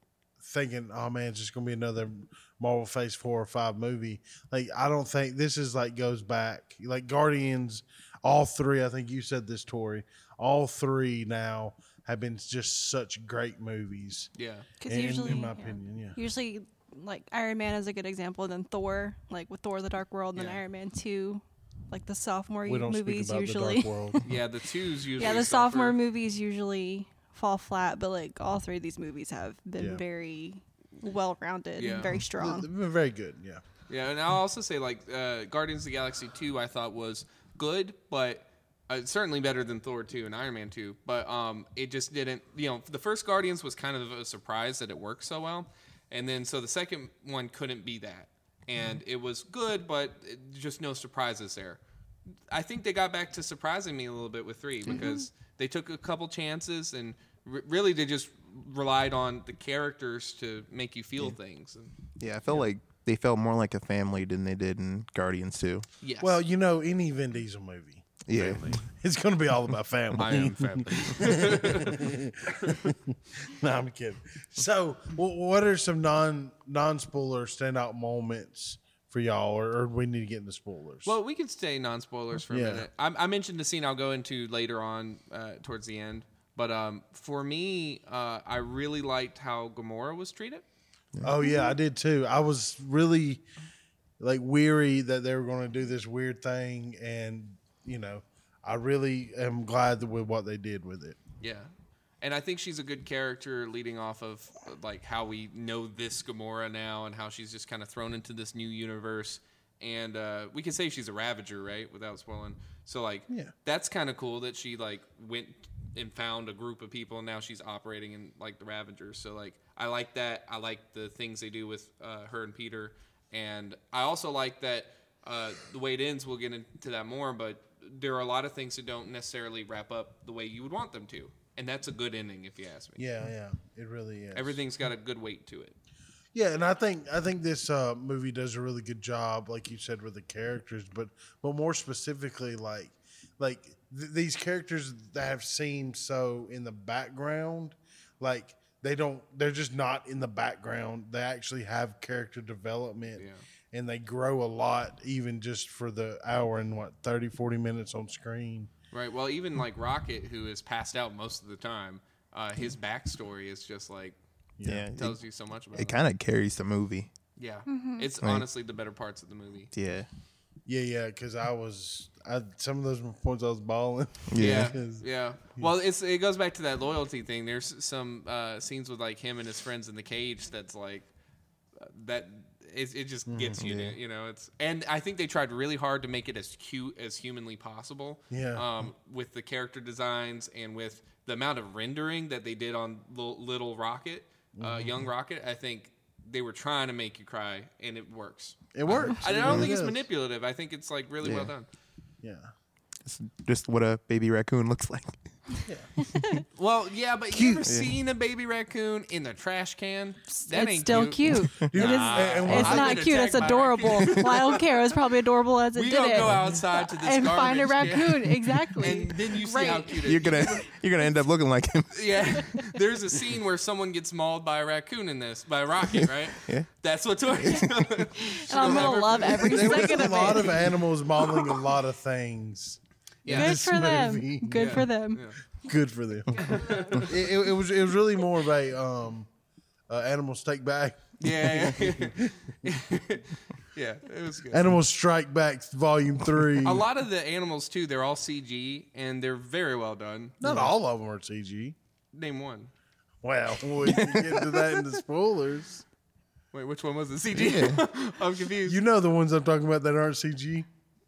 thinking, oh man, it's just gonna be another Marvel Phase Four or Five movie. Like I don't think this is like goes back like Guardians. All three, I think you said this, Tori. All three now have been just such great movies. yeah. In- Because in usually, my yeah. opinion, yeah. Usually, like Iron Man is a good example. and Then Thor, like with Thor: The Dark World, and then Yeah. Iron Man Two, like the sophomore We don't movies speak about usually. the dark world. Yeah, the twos usually. yeah, the suffer. sophomore movies usually fall flat, but like all three of these movies have been Yeah. very well-rounded Yeah. and very strong. They've been very good. Yeah. Yeah, and I'll also say like uh, Guardians of the Galaxy two, I thought was good, but uh, certainly better than Thor two and Iron Man two. But um, it just didn't. You know, the first Guardians was kind of a surprise that it worked so well, and then so the second one couldn't be that, and it was good, but it- just no surprises there. I think they got back to surprising me a little bit with three because they took a couple chances and re- really they just relied on the characters to make you feel things. And, Yeah, I felt like they felt more like a family than they did in Guardians too. yes. Well, you know, any Vin Diesel movie, Yeah. it's going to be all about I family. am family. no, I'm kidding. So, wh- what are some non non spoiler standout moments for y'all, or, or we need to get into spoilers? Well, we can stay non spoilers for a Yeah. minute. I, I mentioned the scene I'll go into later on uh, towards the end, but um, for me, uh, I really liked how Gamora was treated. oh yeah, I did too. I was really like weary that they were going to do this weird thing, and you know, I really am glad with what they did with it. Yeah, and I think she's a good character, leading off of uh, like how we know this Gamora now and how she's just kind of thrown into this new universe. And uh, we can say she's a Ravager, right? Without spoiling. So like, Yeah. that's kind of cool that she like went and found a group of people, and now she's operating in like the Ravager. So like, I like that. I like the things they do with uh, her and Peter, and I also like that uh, the way it ends. We'll get into that more, but there are a lot of things that don't necessarily wrap up the way you would want them to, and that's a good ending if you ask me. Yeah, yeah, it really is. Everything's got a good weight to it. Yeah, and I think I think this uh, movie does a really good job, like you said, with the characters, but but more specifically, like like th- these characters that have seemed so in the background, like they don't, they're just not in the background. They actually have character development, Yeah. and they grow a lot, even just for the hour and what 30, 40 minutes on screen. Right. Well, even like Rocket, who is passed out most of the time, uh, his backstory is just like Yeah. It, tells you so much about. it It kind of carries the movie. yeah, it's honestly the better parts of the movie. Yeah. Yeah, yeah, because I was, I some of those points I was balling. Yeah, yeah. 'Cause- Well, it's it goes back to that loyalty thing. There's some uh, scenes with like him and his friends in the cage. That's like uh, that. It, it just gets you, yeah. you know. It's and I think they tried really hard to make it as cute as humanly possible. Yeah. Um, with the character designs and with the amount of rendering that they did on Lil- Little Rocket, uh, Young Rocket, I think they were trying to make you cry, and it works. It works. I It don't really think it's does. manipulative. I think it's like really well done. Yeah. It's just what a baby raccoon looks like. Well, yeah, but you ever seen a baby raccoon in the trash can? That it's ain't still cute. cute. It is, and it's I've not been cute. It's attacked by adorable. well, I don't care. It's probably adorable as it We did gonna it. go outside to this and find a garbage can, raccoon. Exactly. and then you see how Right. cute it You're gonna you're gonna end up looking like him. Yeah, there's a scene where someone gets mauled by a raccoon in this by Rocket, right? Yeah, that's what Tori's doing. And I'm gonna love every There was second a of lot it. of animals modeling a lot of things. Yeah, Good this for movie. them. Good for them. Good for them. it, it, it was it was really more of a um, uh, animal take back, yeah, yeah. yeah. It was good. animal strike back, volume three. A lot of the animals too, they're all CG and they're very well done. Not all of them are CG. Name one. Well, we can get to that in the spoilers. Wait, which one was it? CG? I'm confused. You know the ones I'm talking about that aren't CG,